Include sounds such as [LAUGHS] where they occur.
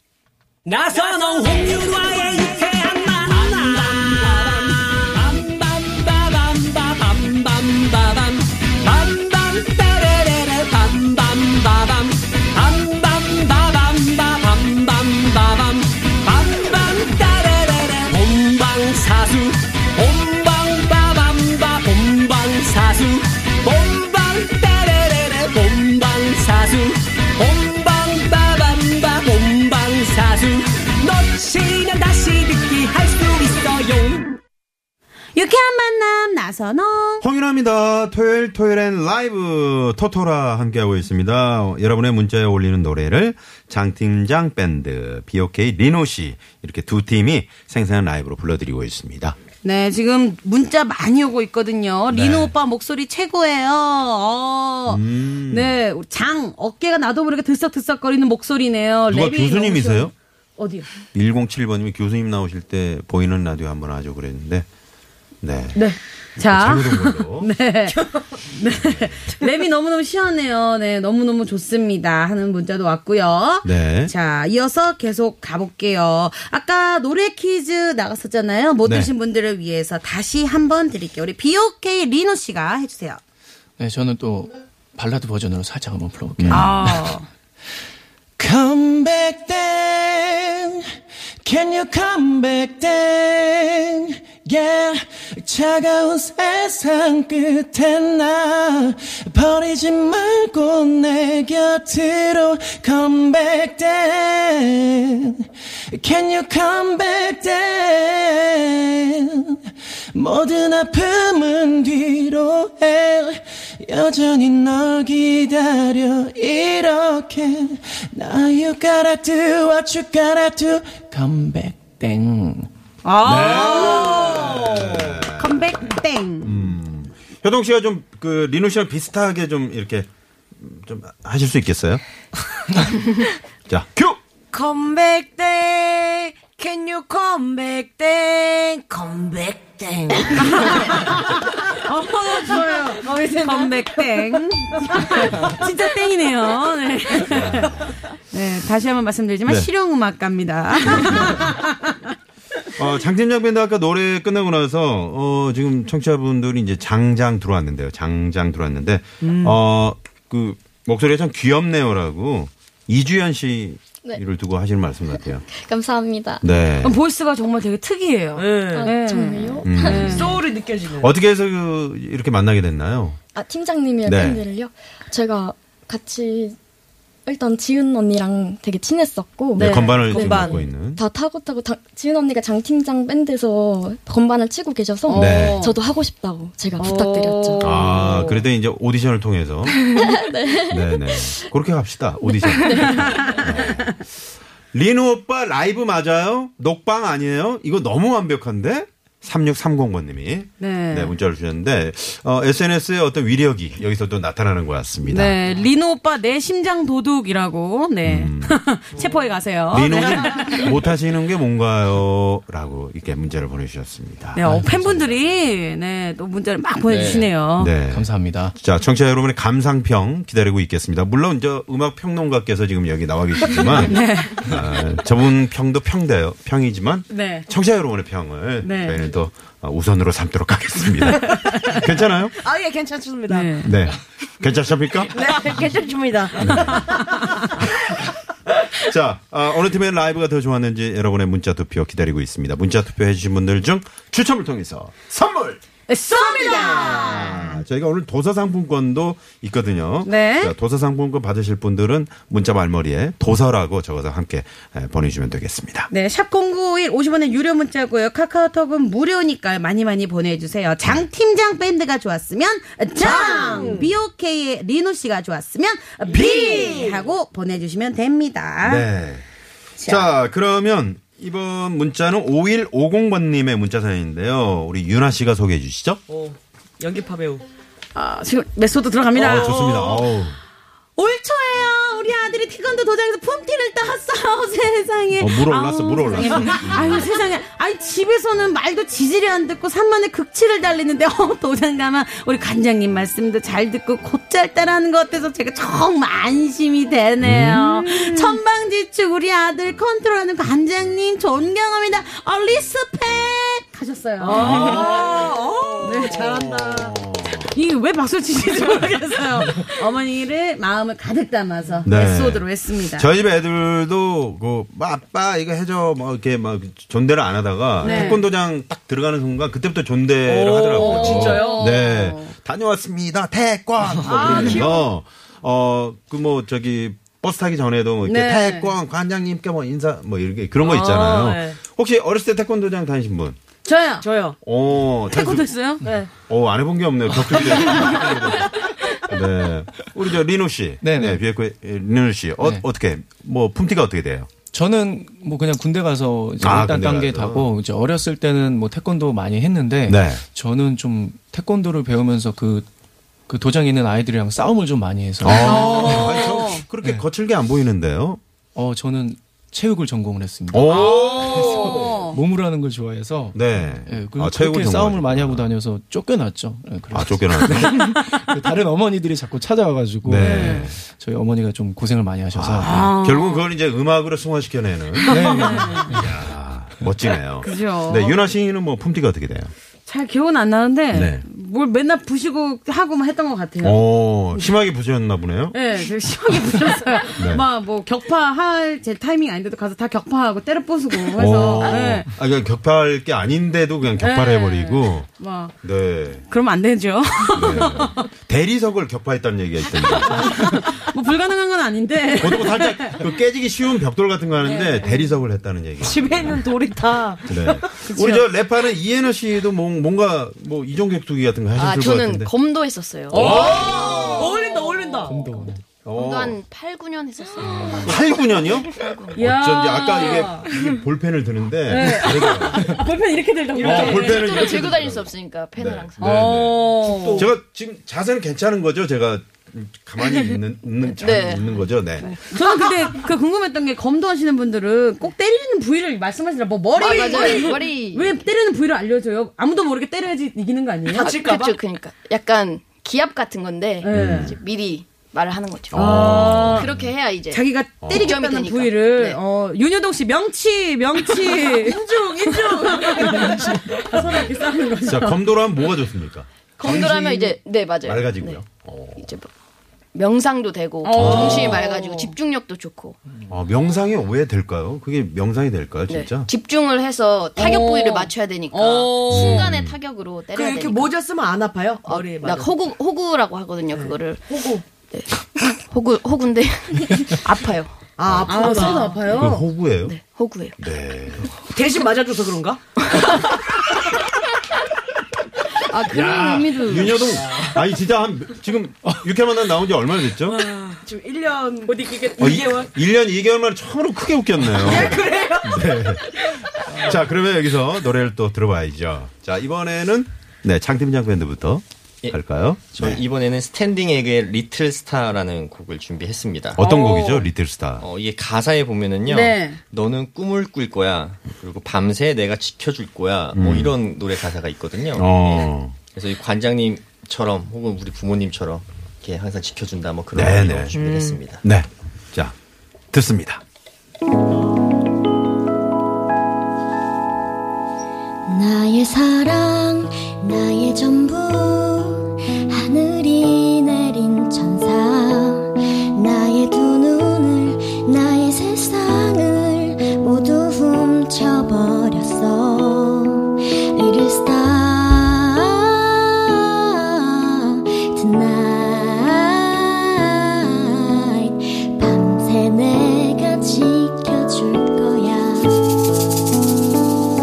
나선홍 홍유라의 유쾌한 만남 빰빰빠밤빠밤빰빰빠밤 빰빰따레레레 빰빰빠밤 빰빰빠밤빠밤빰빰빠밤 빰빰따레레레 본방사수 본방빠밤빠 본방사수 본방따레레레 본방사수 본방빠밤빠 본방사수 놓치면 다시 듣기 할 수 있어요 유쾌한 만남 나선홍 홍윤아입니다. 토요일 토요일엔 라이브 토토라 함께하고 있습니다. 여러분의 문자에 올리는 노래를 장팀장 밴드, BOK 리노 씨 이렇게 두 팀이 생생한 라이브로 불러드리고 있습니다. 네 지금 문자 많이 오고 있거든요 네. 리노 오빠 목소리 최고예요 어. 음. 네장 어깨가 나도 모르게 들썩들썩거리는 목소리네요 누가 랩이 교수님이세요? 너무 좋아요. 어디요 107번님이 교수님 나오실 때 보이는 라디오 한번 하죠 그랬는데 네. 자 잘못 온 걸로. 네. 네. 랩이 너무너무 시원해요. 네. 너무너무 좋습니다. 하는 문자도 왔고요. 네. 자, 이어서 계속 가볼게요. 아까 노래 퀴즈 나갔었잖아요. 못 네. 드신 분들을 위해서 다시 한번 드릴게요. 우리 BOK 리노 씨가 해주세요. 네, 저는 또 발라드 버전으로 살짝 한번 불러볼게요. 아. Come back then, can you come back then? Yeah, 차가운 세상 끝에 나 버리지 말고 내 곁으로 come back then, can you come back then? 모든 아픔은 뒤로 해 여전히 널 기다려 이렇게 나 you gotta do what you gotta do come back then 아. 컴백 땡. 효동 씨가 좀 그 리노 씨랑 비슷하게 좀 이렇게 좀 하실 수 있겠어요? 자, 큐! Come back day. Can you come back day? Come back day. [LAUGHS] 어, 좋아요. 컴백 땡. [LAUGHS] 진짜 땡이네요. 네. 네, 다시 한번 말씀드리지만 네. 실용음악가입니다. 어, 장진영 밴드 아까 노래 끝나고 나서 어, 지금 청취자분들이 이제 장장 들어왔는데요. 장장 들어왔는데 어, 그 목소리가 참 귀엽네요라고 이주연 씨를 네. 두고 하시는 말씀 [LAUGHS] 같아요. 감사합니다. 아, 네. 보이스가 정말 되게 특이해요. 아, 음. 정말요? 소울이 느껴지는. 어떻게 해서 그 이렇게 만나게 됐나요? 아, 팀장님이랑 네. 팬들을요? 제가 같이 일단 지은 언니랑 되게 친했었고 네, 건반을 지금 건반. 갖고 있는. 다 타고 타고 다- 지은 언니가 장팀장 밴드에서 건반을 치고 계셔서 네. 저도 하고 싶다고 제가 부탁드렸죠. 아, 그래도 이제 오디션을 [LAUGHS] 통해서. 네. 네 그렇게 갑시다. 오디션. 네. 리노 오빠 라이브 맞아요? 녹방 아니에요? 이거 너무 완벽한데? 3630번님이 네. 네. 문자를 주셨는데 어, SNS의 어떤 위력이 여기서 또 나타나는 것 같습니다. 네, 리노 오빠 내 심장 도둑이라고. 네. [LAUGHS] 체포해 가세요. 네. 음. 리노님 못하시는 게 뭔가요? 라고 이렇게 문자를 보내주셨습니다. 네, 어, 팬분들이 네, 또 문자를 막 보내 주시네요. 네. 감사합니다 자, 청취자 여러분의 감상평 기다리고 있겠습니다. 물론 저 음악 평론가께서 지금 여기 나와 [LAUGHS] 계시지만 네. 아, 저분 평도 평대요. 평이지만 네. 청취자 여러분의 평을 네. 저희는 또 어, 우선으로 삼도록 [LAUGHS] 하겠습니다. 괜찮아요? 아, 예, 괜찮습니다. 네, 네. 괜찮습니까? 네. 괜찮습니다. [LAUGHS] 자, 아, 어느 팀의 라이브가 더 좋았는지 여러분의 문자 투표 기다리고 있습니다. 문자 투표 해주신 분들 중 추첨을 통해서 선물! 쏩니다. 아, 저희가 오늘 도서상품권도 있거든요. 네. 자, 도서상품권 받으실 분들은 문자 말머리에 도서라고 적어서 함께 에, 보내주시면 되겠습니다. 네, 샵 0951, 50원의 유료 문자고요. 카카오톡은 무료니까요. 많이 많이 보내주세요. 장 팀장 밴드가 좋았으면 장! BOK의 리노 씨가 좋았으면 B! 하고 보내주시면 됩니다. 네. 자, 그러면 이번 문자는 5150번님의 문자 사연인데요. 우리 윤아 씨가 소개해 주시죠. 어, 연기파 배우. 아, 지금 메소드 들어갑니다. 어, 좋습니다. 어우. 올 초에요. 우리 아들이 태권도 그 도장에서 품티를 땄어 [LAUGHS] 세상에. 어, 물어 올랐어, 아우, 물어 올랐어. 세상에. 아유 세상에. 아니 집에서는 말도 지질이 안 듣고 산만에 극치를 달리는데 [LAUGHS] 어, 도장 가만 우리 관장님 말씀도 잘 듣고 곧잘 따라하는 것 같아서 제가 정말 안심이 되네요. 음. 천방지축 우리 아들 컨트롤하는 관장님 존경합니다. 어, 리스펙 하셨어요. 아. [LAUGHS] 네, 잘한다. 이게 왜 박수 치시는지 모르겠어요. 어머니를 마음을 가득 담아서 네. 에소드로 했습니다. 저희 집 애들도 그 뭐, 아빠 이거 해줘 막 이렇게 막 존대를 안 하다가 네. 태권도장 딱 들어가는 순간 그때부터 존대를 하더라고요. 진짜요? 네 다녀왔습니다 태권. 아, 어그 뭐 저기 버스 타기 전에도 뭐 이렇게 네. 태권 관장님께 뭐 인사 뭐 이렇게 그런 거 있잖아요. 아, 네. 혹시 어렸을 때 태권도장 다니신 분? 저요. 저요. 어 태권도 다니신- 했어요? 네. 어, 안 해본 게 없네요. 격투기. 네. 우리 저 리노 씨. 네네. 비에코의 리노 씨. 어, 네. 어떻게, 뭐, 품티가 어떻게 돼요? 저는 뭐 그냥 군대 가서 이제 아, 일단 군대 단계 가서. 가고 이제 어렸을 때는 뭐 태권도 많이 했는데 네. 저는 좀 태권도를 배우면서 그, 그 도장 있는 아이들이랑 싸움을 좀 많이 해서 아니, 저 그렇게 네. 거칠게 안 보이는데요? 어 저는 체육을 전공을 했습니다. 어? 오! 어. 몸으로 하는 걸 좋아해서 네. 예, 아, 그리고 체육을 그렇게 싸움을 전공하셨구나. 많이 하고 다녀서 쫓겨났죠. 예, 그래서 그 아, [LAUGHS] 쫓겨나네. 다른 어머니들이 자꾸 찾아와가지고 네. 저희 어머니가 좀 고생을 많이 하셔서 아, 아. 네, 결국은 그걸 이제 음악으로 승화시켜내는. 아, 멋지네요. 그죠. 네, 윤아 씨는 뭐 품티가 어떻게 돼요? 잘 기억은 안 나는데 네. 어. 뭘 맨날 부시고 하고만 했던 것 같아요. 오, 심하게 부셨나 보네요. 네, 되게 심하게 부셨어요. [LAUGHS] 네. 막 뭐 격파할 제 타이밍 아닌데도 가서 다 격파하고 때려 부수고 오. 해서 네, 아, 그냥 격파할 게 아닌데도 그냥 격파해버리고. 막 네. 뭐 그러면 안 되죠. [LAUGHS] 네. 대리석을 격파했다는 얘기가 있던데. 뭐 불가능한 건 아닌데 보통 살짝 그 깨지기 쉬운 벽돌 같은 거 하는데 대리석을 했다는 얘기. 집에 있는 돌이다. [LAUGHS] 네. 그렇죠. 우리 저 래파는 이해나 씨도 뭔- 뭔가 뭐 이종격투기 같은 거 아, 하셨을 것 저는 같은데. 검도 했었어요. 어울린다, 어울린다. 네. 검도 한 8, 9년 했었어요. 8, 9년이요? 어쩐지 이야. 아까 이게, 이게 볼펜을 드는데 다르더라고요. 볼펜 이렇게 들다 아, 보니까 그러니까. 볼펜을 실제로 이렇게 들고 다닐 수 들더라고요. 없으니까 펜을 항상. 네, 네, 어. 네. 제가 지금 자세는 괜찮은 거죠? 제가 가만히 있는, 있는 잘 네. 있는 거죠? 네. 저는 근데 그 궁금했던 게 검도 하시는 분들은 꼭 때리는 부위를 말씀하시라 뭐 머리 아, 맞아요. 머리 머리. 왜 때리는 부위를 알려줘요? 아무도 모르게 때려야지 이기는 거 아니에요? 아, 그쵸, 그니까. 약간 기합 같은 건데, 네. 이제 미리 말을 하는 거죠. 아. 그렇게 해야 이제. 자기가 어. 때리겠다는 되니까. 부위를 네. 어, 윤여동 씨 명치 명치 [LAUGHS] 인중 인중 [LAUGHS] 서로 이렇게 싸우는 거죠. 자, 검도로 하면 뭐가 좋습니까? 검도라면 이제, 네, 맞아요. 맑아지고요. 네. 어. 이제 뭐 명상도 되고, 어. 정신이 맑아지고, 집중력도 좋고. 아, 명상이 왜 될까요? 그게 명상이 될까요, 네. 진짜? 집중을 해서 타격 부위를 어. 맞춰야 되니까 순간의 타격으로 그러니까 그 네, 때려야 이렇게 되니까. 모자 쓰면 안 아파요? 어, 머리에 나 맞아. 호구 호구라고 하거든요. 그거를 호구. 네. 호구 호구인데 [LAUGHS] 아파요. 아, 아파. 아, 서로 그 아파요. 호구예요? 네, 호구예요. 네. 대신 맞아줘서 그런가? 아 그런 의미도 윤여동 아니 진짜 한 지금 육회 만난 나온 지 얼마나 됐죠? 지금 1년. 못 이기겠다. 어, 이- 1년 어, 2개월 만에 처음으로 크게 웃겼네요. 그래요? 네. 자, 그러면 여기서 노래를 또 들어봐야죠. 자, 이번에는 네, 장팀장 밴드부터 예. 갈까요? 저 네. 이번에는 스탠딩 에그의 리틀 스타라는 곡을 준비했습니다. 어떤 곡이죠? 리틀스타. 어, 이게 가사에 보면은요. 네. 너는 꿈을 꿀 거야. 그리고 밤새 내가 지켜줄 거야. 뭐 이런 노래 가사가 있거든요. 음. 어. 그래서 이 관장님처럼 혹은 우리 부모님처럼 이렇게 항상 지켜준다. 뭐 그런 네네. 의미로 음. 준비했습니다. 네. 자, 듣습니다. 나의 사랑, 나의 전부, 하늘이 내린 천사, 나의 두 눈을, 나의 세상을 모두 훔쳐버렸어. Little star, tonight. 밤새 내가 지켜줄 거야.